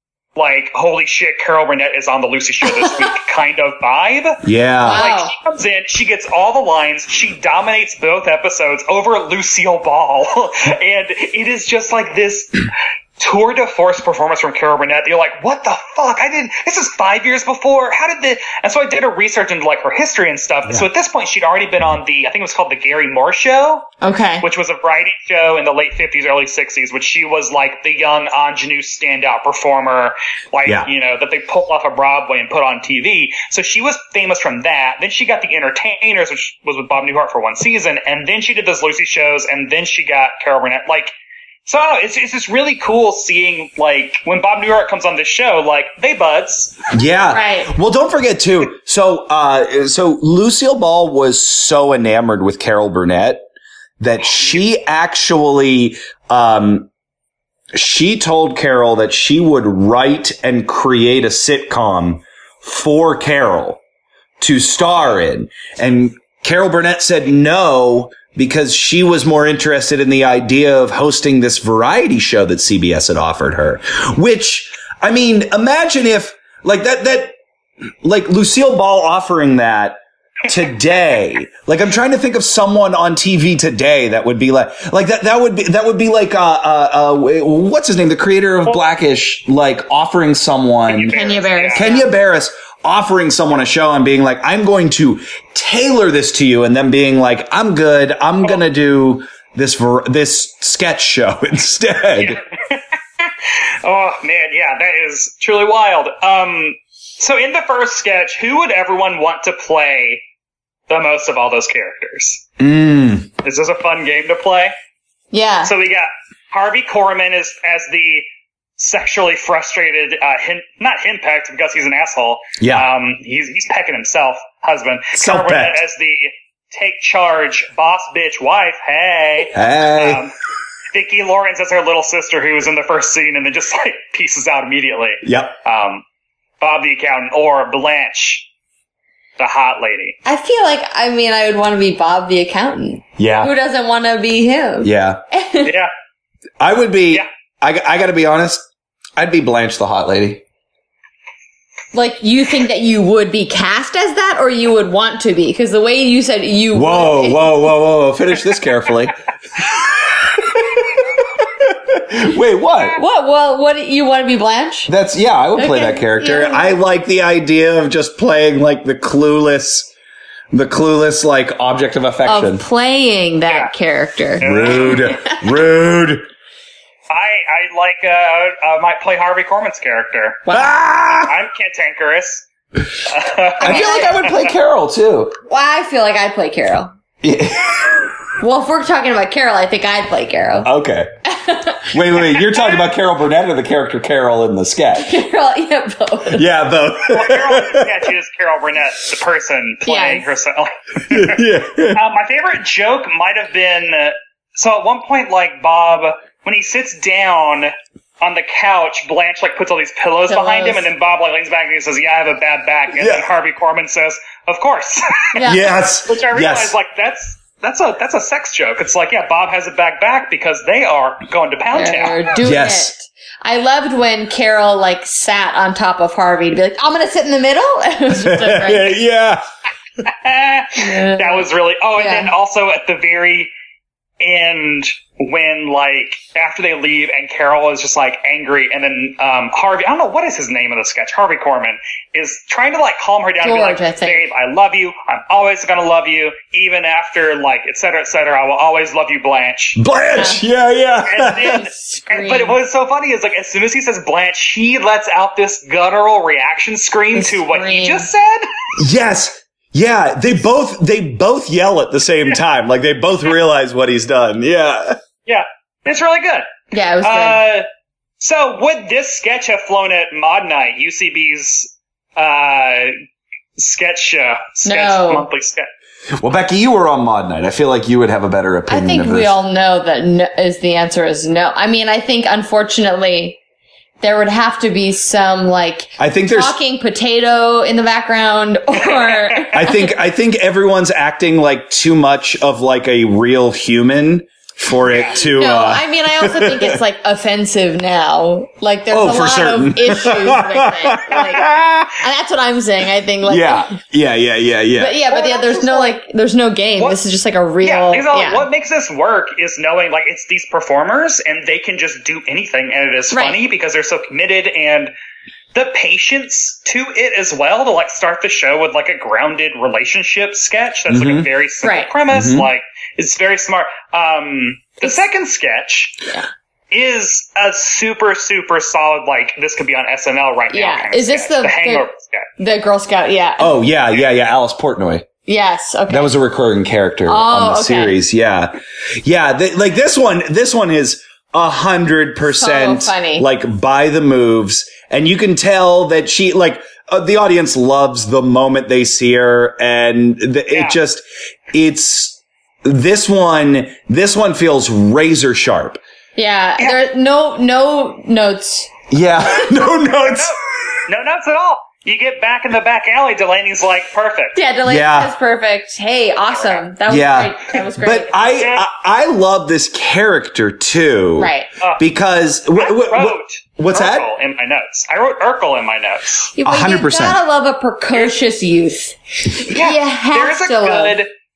like holy shit, Carol Burnett is on the Lucy Show this week kind of vibe. yeah. Wow. Like she comes in, she gets all the lines, she dominates both episodes over Lucille Ball, and it is just like this tour de force performance from Carol Burnett. You're like, what the fuck? I didn't. This is five years before. How did the? And so I did a research into like her history and stuff. So at this point, she'd already been on the. I think it was called the Gary Moore Show, Okay. which was a variety show in the late fifties, early sixties, which she was like the young ingenue standout performer, like Yeah. you know that they pulled off of Broadway and put on TV. So she was famous from that. Then she got the Entertainers, which was with Bob Newhart for one season, and then she did those Lucy shows, and then she got Carol Burnett, like. So I don't know, it's it's just really cool seeing like when Bob Newhart comes on this show, like they buds. Yeah. Right. Well, don't forget too. So, uh, so Lucille Ball was so enamored with Carol Burnett that she actually, um, she told Carol that she would write and create a sitcom for Carol to star in. And Carol Burnett said no because she was more interested in the idea of hosting this variety show that CBS had offered her. Which, I mean, imagine if, like, that, that, like, Lucille Ball offering that today like i'm trying to think of someone on tv today that would be like like that that would be that would be like uh uh, uh what's his name the creator of blackish like offering someone Kenya Barris. Kenya Barris offering someone a show and being like, I'm going to tailor this to you, and them being like, I'm good. I'm gonna do this ver- this sketch show instead. Oh man, yeah, that is truly wild. Um, so in the first sketch, who would everyone want to play the most of all those characters? Mm. Is this a fun game to play? Yeah. So we got Harvey Korman as as the sexually frustrated, uh, him, not impact because he's an asshole. Yeah. um, he's he's pecking himself, husband. Self-pecked. Carol Burnett as the take charge boss bitch wife. Hey. Hey. Um, Vicki Lawrence as her little sister who was in the first scene and then just like pieces out immediately. yep. Um, Bob the accountant or Blanche, the hot lady. I feel like, I mean, I would want to be Bob the accountant. Who Yeah. doesn't want to be him? Yeah. Yeah. I would be. Yeah. I I gotta be honest. I'd be Blanche the hot lady. Like, you think that you would be cast as that or you would want to be? Because the way you said you Whoa, would- whoa, whoa, whoa, whoa. Finish this carefully. Wait, what? What? Well, what? You want to be Blanche? That's yeah, I would play Okay. that character. Yeah. I like the idea of just playing like the clueless the clueless like object of affection. Of playing that character. rude. rude. I, I like, uh, I might play Harvey Korman's character. Ah! I'm cantankerous. I feel like I would play Carol too. Well, I feel like I'd play Carol. well, if we're talking about Carol, I think I'd play Carol. Okay. Wait, wait, wait. You're talking about Carol Burnett or the character Carol in the sketch? Carol, yeah, both. Yeah, both. Carol, yeah, she is Carol Burnett, the person playing Yes. herself. yeah. Uh, my favorite joke might have been uh, so at one point, like Bob, when he sits down on the couch, Blanche like puts all these pillows, behind him, Pillows. and then Bob like leans back and he says, "Yeah, I have a bad back," and Yeah. then Harvey Korman says, "Of course," Yeah. Yes. which I realize yes. like that's. That's a that's a sex joke. It's like, yeah, Bob has a back back because they are going to Pound Town. They're doing Yes. it. I loved when Carol like sat on top of Harvey to be like, "I'm gonna sit in the middle." it was just so yeah, great. yeah. that was really oh and Yeah. then also at the very end when like after they leave and carol is just like angry and then um harvey i don't know what is his name in the sketch harvey corman is trying to like calm her down and George, be I like babe think. i love you i'm always gonna love you even after like et cetera et cetera i will always love you blanche Blanche. Yeah, yeah. and then, and, but what is so funny is like as soon as he says blanche he lets out this guttural reaction scream The to what he scream. just said Yes. Yeah, they both they both yell at the same time. Like they both realize what he's done. Yeah. yeah it's really good Yeah, it was good. Uh, so would this sketch have flown at Mod Night, UCB's uh, sketch show, sketch No. monthly sketch? Well, Becky, you were on Mod Night. I feel like you would have a better I opinion. think of we this. all know that no, is the answer is no. I mean, I think unfortunately there would have to be some like I think there's. talking potato in the background or I think I think everyone's acting like too much of like a real human for it to. No, uh, I mean, I also think it's like offensive now. Like, there's Oh, a for lot certain. of issues with it. Like, and that's what I'm saying. I think, like, yeah, yeah, yeah, yeah, yeah. but yeah, but yeah, there's no like, there's no game. This is just like a real. Yeah, these are- yeah. what makes this work is knowing like it's these performers and they can just do anything and it is Right. funny because they're so committed and the patience to it as well to like start the show with like a grounded relationship sketch that's like a very simple Mm-hmm. Right. Mm-hmm. premise like it's very smart. Um, the second sketch is a super super solid like this could be on SNL right now. Yeah. kind of Is this sketch. the- the Hangover the- sketch? the Girl Scout. Yeah. oh yeah, yeah, yeah. Alice Portnoy. yes. Okay. That was a recurring character on the Oh, okay. series. Yeah, yeah. th- like this one, this one is a hundred percent So funny. Like by the moves, and you can tell that she like uh, the audience loves the moment they see her, and th- Yeah. it just it's. This one, this one feels razor sharp. yeah. There no no notes. Yeah, no notes. No nuts at all. You get back in the back alley. Delaney's like perfect. Yeah, Delaney Yeah. is perfect. Hey, awesome. That was Yeah. great. That was great. But I, I, I love this character too, Right. Because wh- I wh- wh- wrote what's that? Urkel in my notes. I wrote Urkel in my notes. Yeah, but you 100%. gotta love a precocious youth. you There have is a to love. good,